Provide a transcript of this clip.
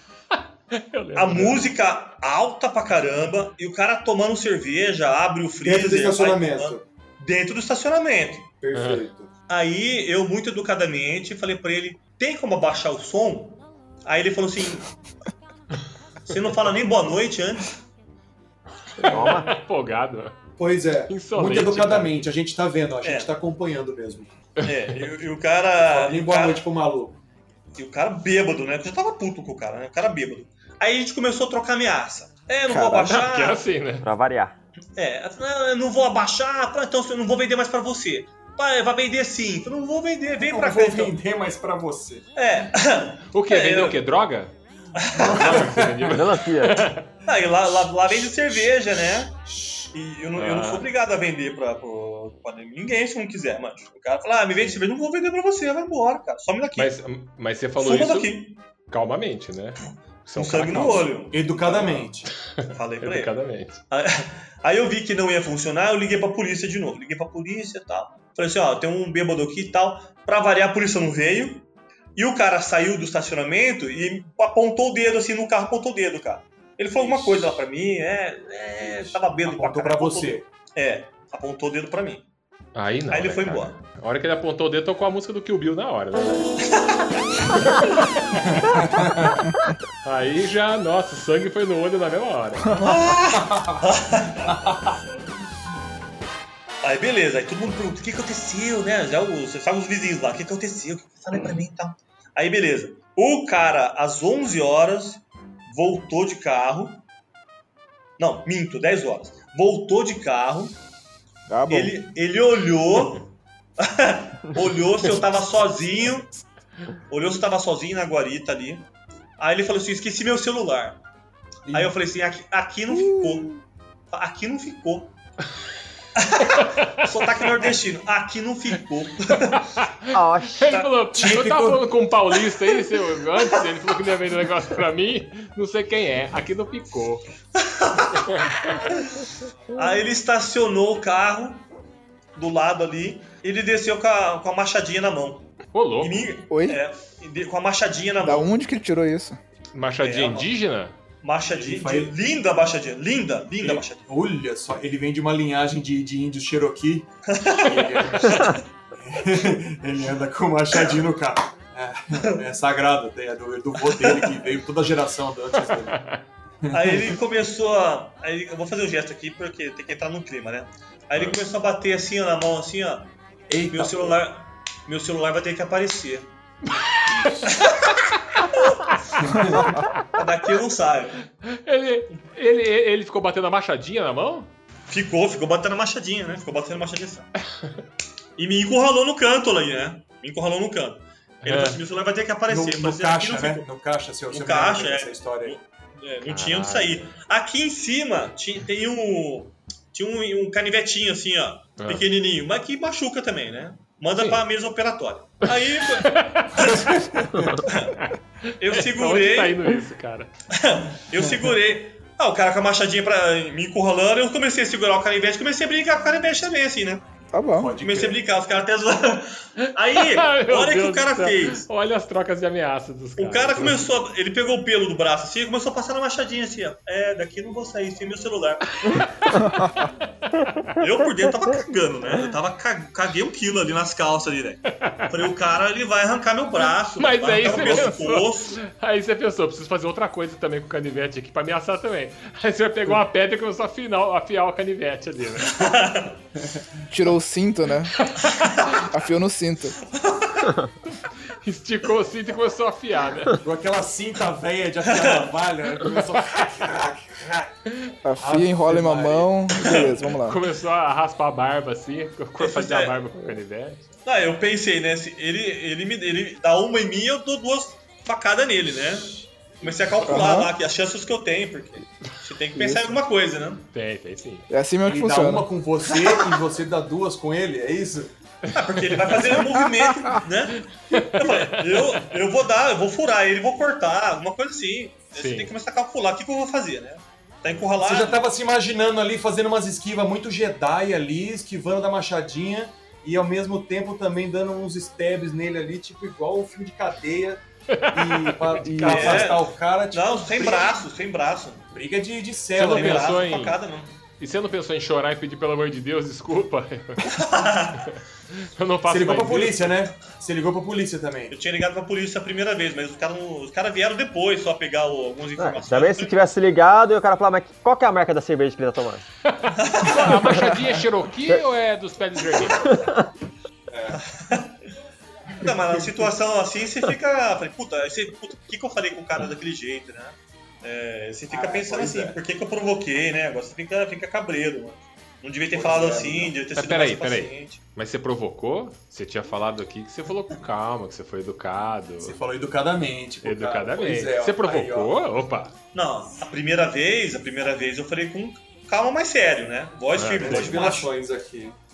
A música alta pra caramba. E o cara tomando cerveja, abre o freezer. Dentro do vai estacionamento. tomando- Dentro do estacionamento. Perfeito. Aí eu, muito educadamente, falei pra ele: tem como abaixar o som? Aí ele falou assim: Você não fala nem boa noite antes? Toma. Empolgado. Pois é. Insolente, muito educadamente. A gente tá vendo, a gente É. tá acompanhando mesmo. É, e, e o cara. Nem e boa cara- noite pro maluco. E o cara bêbado, né? Eu já tava puto com o cara, né? O cara bêbado. Aí a gente começou a trocar ameaça. É, não vou Caralho, Que é abaixar. assim, né? Pra variar. É, não, eu não vou abaixar, então eu não vou vender mais pra você. Pai, vai vender sim. Eu não vou vender, vem pra cá então. vender mais pra você. É. O que? É, Vendeu eu- o quê? Droga? Droga que você vendia? Melancia. Aí lá, lá, lá vende cerveja, né? E eu não, eu não Ah. sou obrigado a vender pra, pro- pra ninguém se não quiser, mano. O cara fala, ah, me vende cerveja, não vou vender pra você, vai embora, cara. Some daqui. Mas, mas você falou Fuma isso daqui. calmamente, né? É Com um sangue no olho. Educadamente. Falei pra ele. Educadamente. Aí, aí eu vi que não ia funcionar, eu liguei pra polícia de novo. Liguei pra polícia e tal. Falei assim, ó, tem um bêbado aqui e tal. Pra variar, a polícia não veio. E o cara saiu do estacionamento e apontou o dedo assim no carro, apontou o dedo, cara. Ele falou alguma coisa lá pra mim, é, é, tava bêbado Apontou pra apontou o você. É, apontou o dedo pra mim. Aí não. Aí ele né, foi cara? embora. A hora que ele apontou o dedo, tocou a música do Kill Bill na hora, né? Aí já, nossa, o sangue foi no olho na mesma hora. Aí beleza, aí todo mundo pergunta, o que aconteceu, né? Já os, você sabe os vizinhos lá, o que aconteceu? O que falei pra mim e tal. Aí beleza. O cara, às 11 horas, voltou de carro. Não, minto, 10 horas. Voltou de carro. Tá bom. Ele, ele olhou. olhou se eu tava sozinho. Olhou se eu tava sozinho na guarita ali. Aí ele falou assim: esqueci meu celular. Aí eu falei assim: aqui, aqui não ficou. Aqui não ficou. Sotaque nordestino. Aqui não ficou. Oxi. Ele falou, eu tava falando com um paulista aí, seu, antes, ele falou que não ia vender um negócio pra mim, não sei quem é, aqui não picou. Aí ele estacionou o carro do lado ali. Ele desceu com a, com a machadinha na mão. Ô, E louco. mim- Oi? é, com a machadinha na Da mão. onde que ele tirou isso? Machadinha É, indígena? Machadinha, faz- linda machadinha, linda, linda Ele- machadinha. Olha só, ele vem de uma linhagem de, de índios Cherokee. ele, ele anda com um machadinho no carro. É, é sagrado, é do, do vô dele que veio toda a geração antes dele. Aí ele começou a. Aí eu vou fazer o gesto aqui porque tem que entrar no clima, né? Aí ele começou a bater assim ó, na mão, assim, ó. Eita, Meu celular. Meu celular vai ter que aparecer. Daqui eu não saio. Ele, ele, ele ficou batendo a machadinha na mão? Ficou, ficou batendo a machadinha, né? Ficou batendo a machadinha assim. E me encurralou no canto ali, né? Me encurralou no canto. Ele É. assim: vai ter que No, aparecer. Eu no aqui caixa, não né? ficou. No caixa, seu, No seu caixa, é. dessa história aí. É, não tinha onde sair. Aqui em cima ti- tem um. Tinha um, um canivetinho assim, ó. Ah. Pequenininho, mas que machuca também, né? Manda Sim. pra mesa operatória. Aí. eu segurei. tá indo isso, cara? Eu segurei. Ah, o cara com a machadinha pra me encurralando, eu comecei a segurar o canivete, comecei a brincar com o canivete também, assim, né? Tá bom. Pode Comecei a brincar, os caras até zoando. Aí, olha o que o cara fez. Olha as trocas de ameaça dos O caras. cara começou, a- ele pegou o pelo do braço assim e começou a passar na machadinha assim, ó. É, daqui eu não vou sair sem meu celular. eu por dentro tava cagando, né? Eu tava ca- caguei um quilo ali nas calças ali, né? Falei, o cara ele vai arrancar meu braço, Mas aí você meu pensou. pescoço. Aí você pensou, preciso fazer outra coisa também com o canivete aqui pra ameaçar também. Aí você pegou uma pedra e começou a afinar, afiar o canivete ali, né? Tirou o cinto, né? Afiou no cinto. Esticou o cinto e começou a afiar, né? Com aquela cinta velha de afiar navalha, né? Começou a... Afia, enrola em uma mão. Beleza, vamos lá. Começou a raspar a barba assim, fazer a É. barba com o canivete. Ah, eu pensei, né? Ele, ele, me, ele dá uma em mim eu dou duas facadas nele, né? Comecei a calcular Aham. lá que as chances que eu tenho, porque você tem que pensar em alguma coisa, né? Tem, tem sim. É assim mesmo que Ele dá funciona. uma com você e você dá duas com ele, é isso? Ah, porque ele vai fazer um movimento, né? Eu falei, eu, eu vou dar, eu vou furar ele, vou cortar, alguma coisa assim. Aí Você Sim. tem que começar a calcular o que, que eu vou fazer, né? Tá encurralado. Você já tava se imaginando ali, fazendo umas esquivas muito Jedi ali, esquivando da machadinha e ao mesmo tempo também dando uns stabs nele ali, tipo igual o filme de cadeia. E E- É. afastar o cara, tipo, Não, sem briga- braço, sem braço. Briga de, de não Sem né? pensou braço, em- facada, não. E você não pensou em chorar e pedir pelo amor de Deus, desculpa? Eu não faço Você ligou pra isso. polícia, né? Você ligou pra polícia também. Eu tinha ligado pra polícia a primeira vez, mas os caras os caras vieram depois só pegar o- algumas Ah, informações. também se tivesse ligado e o cara falar, mas qual que é a marca da cerveja que ele tá tomando? A machadinha é Cherokee ou é dos pés de vermelho? Não, mas na situação assim, você fica. Falei, puta, aí você, puta, por que, que eu falei com o cara daquele jeito, né? É, você fica Ah, pensando assim, é. por que, que eu provoquei, né? Agora você fica, fica cabreiro, mano. Não devia ter Pois falado é, assim, mano. devia ter Mas sido peraí, mais peraí. paciente. Mas você provocou? Você tinha falado aqui que você falou com calma, que você foi educado. Você falou educadamente. Educadamente. Pois é, você Aí, ó. provocou? Opa! Não, a primeira vez, a primeira vez eu falei com calma mais sério, né? Voz É, firme, voz revelações aqui.